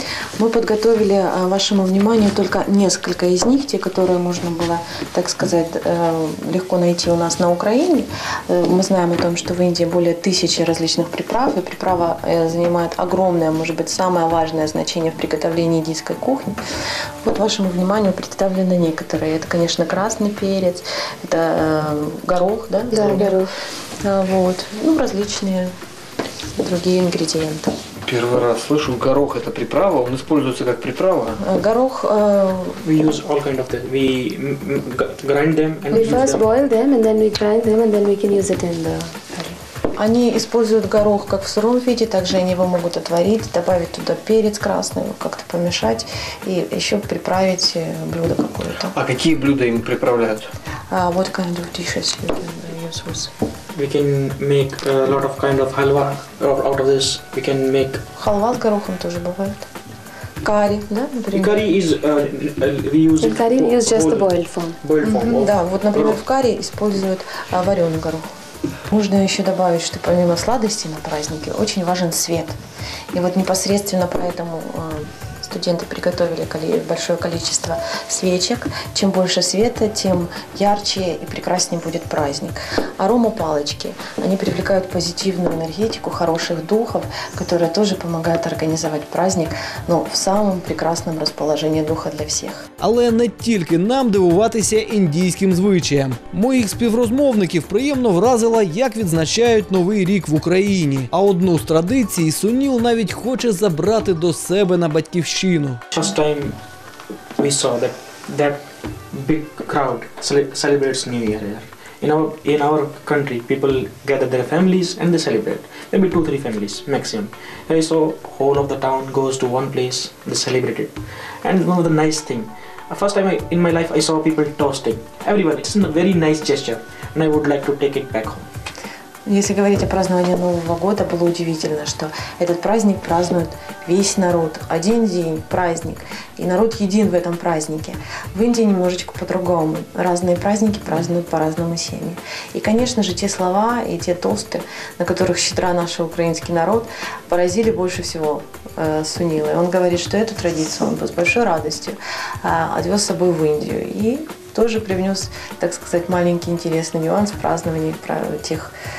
Мы подготовили а, вашему вниманию только несколько из них, те, которые можно было, так сказать, э, легко найти у нас на Украине. Э, Мы знаем о том, что в Индии более тысячи различных приправ, и приправа э, занимает огромное, может быть, самое важное значение в приготовлении индийской кухни. Вот вашему вниманию представлены некоторые. Это, конечно, красный перец, это горох, да? Да, горох. А, Вот. Ну, различные другие ингредиенты. Первый раз слышу, горох это приправа, он используется как приправа. Э, Горох э, We use all kind of that. We grind them and We use first them. boil them and then we grind them and then we can use it in the curry. Они используют горох как в сыром виде, также они его могут отварить, добавить туда перец красный, как-то помешать и еще приправить э, блюдо какое-то. А какие блюда им приправляют? А, what kind of dishes you can with? We can make a lot of kind of halwa out of this. We can make Халва с горохом тоже бывает. Карри, да, например? curry is uh, uh, we use we use just whole- boiled form. boiled form. Of Да, вот, например, в карри используют а, вареный горох. Нужно еще добавить, что помимо сладости на празднике очень важен свет. И вот непосредственно поэтому э, Студенты приготовили большое количество свечек. Чем больше света, тем ярче и прекраснее будет праздник. Арома палочки. Они привлекают позитивную энергетику, хороших духов, которые тоже помогают организовать праздник ну, в самом прекрасном расположении духа для всіх. Але не тільки нам дивуватися індійським звичаєм. Моїх співрозмовників приємно вразила, як відзначають новий рік в Україні. А одну з традицій Суніл навіть хоче забрати до себе на батьківщину. First time we saw that that big crowd celebrates New Year. In our in our country, people gather their families and they celebrate. Maybe two three families maximum. Saw whole of the town goes to one place. They celebrate it. And one of the nice thing. First time I, in my life I saw people toasting. Everyone. It's a very nice gesture, and I would like to take it back home. Если говорить о праздновании Нового года, было удивительно, что этот праздник празднует весь народ. Один день – праздник. И народ един в этом празднике. В Индии немножечко по-другому. Разные праздники празднуют по-разному семьи. И, конечно же, те слова и те тосты, на которых щедра наш украинский народ, поразили больше всего э, Сунила. Он говорит, что эту традицию он с большой радостью э, отвез с собой в Индию. И тоже привнес, так сказать, маленький интересный нюанс в праздновании пра- тех